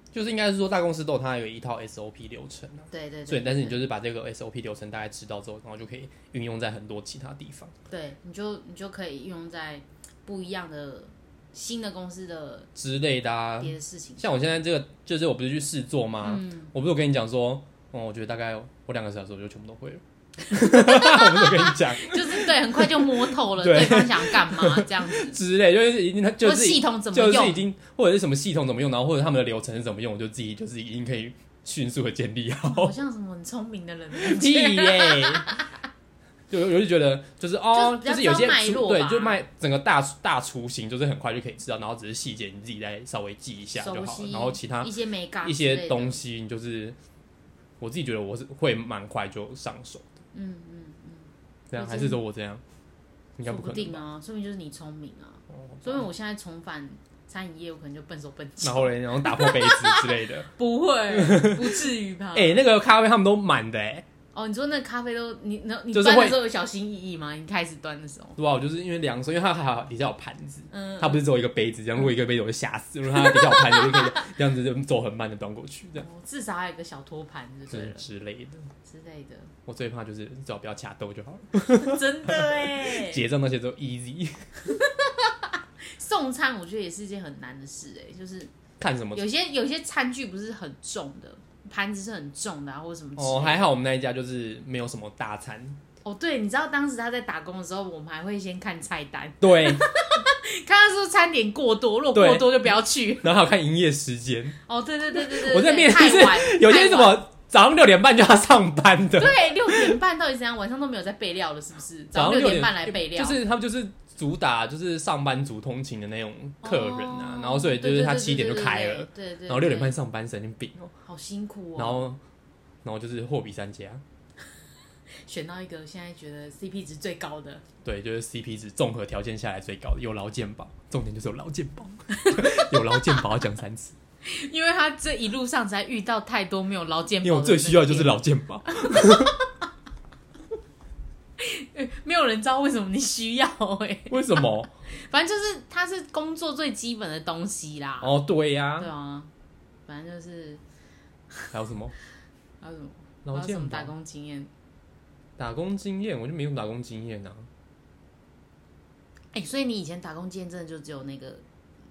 就是应该是说大公司都有它有一套 SOP 流程啊，对对对，所以但是你对就是把这个 SOP 流程大概知道之后，然后就可以运用在很多其他地方。对你就你就可以用在不一样的新的公司的之类的啊。别的事情。像我现在这个，就是我不是去试做吗？嗯我不是有跟你讲说，哦，我觉得大概我两个小时我就全部都会了。 我不是有跟你讲就是对，很快就摸透了 对对方想干嘛这样子，之类，就是已经他 就或是系统怎么就是已用，经或者是什么系统怎么用，然后或者他们的流程是怎么用，我就自己就是已经可以迅速的建立好 好。像什么很聪明 的人的感屁觉，耶！ 就有有就觉得就是哦，就就是是比有较些知道脉雏络对，吧就卖整个大大雏形，就是很快就可以知道，然后只是细节你自己再稍微记一下就熟好了，悉，然后其他一些美感，一些东，西，你就是我自己觉得我是会蛮快就上手的。嗯嗯，这样我还真是说我这样，应该说不不可能定吧。啊，说明就是你聪明啊，哦说明我现在重返餐饮业，我可能就笨手笨然脚，后嘞，然后打破杯子之类 的。不 会，不至于吧？哎、那个咖啡他们都满的哎、哦，你说那咖啡都你那你就是端的会时候有小心翼翼吗？你开始端的时候，对吧、我就是因为凉水，因为它还好底下有盘子，嗯，它不是只有一个杯子，这样如果一个杯子我就吓死，如果它底下有盘子，我就可以这样子就走很慢的端过去，这样哦至少还有一个小托盘就对之了之类的。之类的，我最怕就是只要不要掐豆就好了，真的 哎，结账那些都 easy， 送餐我觉得也是一件很难的事哎、就是看什么有些有些餐具不是很重的，盘子是很重的啊，或者什么之类的哦，还好我们那一家就是没有什么大餐，哦，对，你知道当时他在打工的时候，我们还会先看菜单，对，看他是不是餐点过多，如果对过多就不要去。然后还有看营业时间，哦，对对对对对，我在对面太试晚，有太些什晚么早上六点半就要上班的，对六点半到底怎样，晚上都没有在备料了，是不是？早上早上六点半来备料，就是他们就是主打就是上班族通勤的那种客人啊，哦然后所以就对是对他对七点就对对开了，对对对对，然后六点半上班，神经病哦、好辛苦哦。然后然后就是货比三家，选到一个现在觉得 CP 值最高的，对，就是 CP 值综合条件下来最高的，有劳健保，重点就是有劳健 保，有劳健保要讲三次，因为他这一路上才遇到太多没有劳健保因的为我最需要的就是劳健哦保， 没有人知道为什么你需要哎、为什么？ 反正就是它是工作最基本的东西啦。哦，对呀、对啊，反正就是还有什么还有什么劳还有什健么保打？工经验？打工经验，我就没什么打工经验啊。哎、所以你以前打工经验真的就只有那个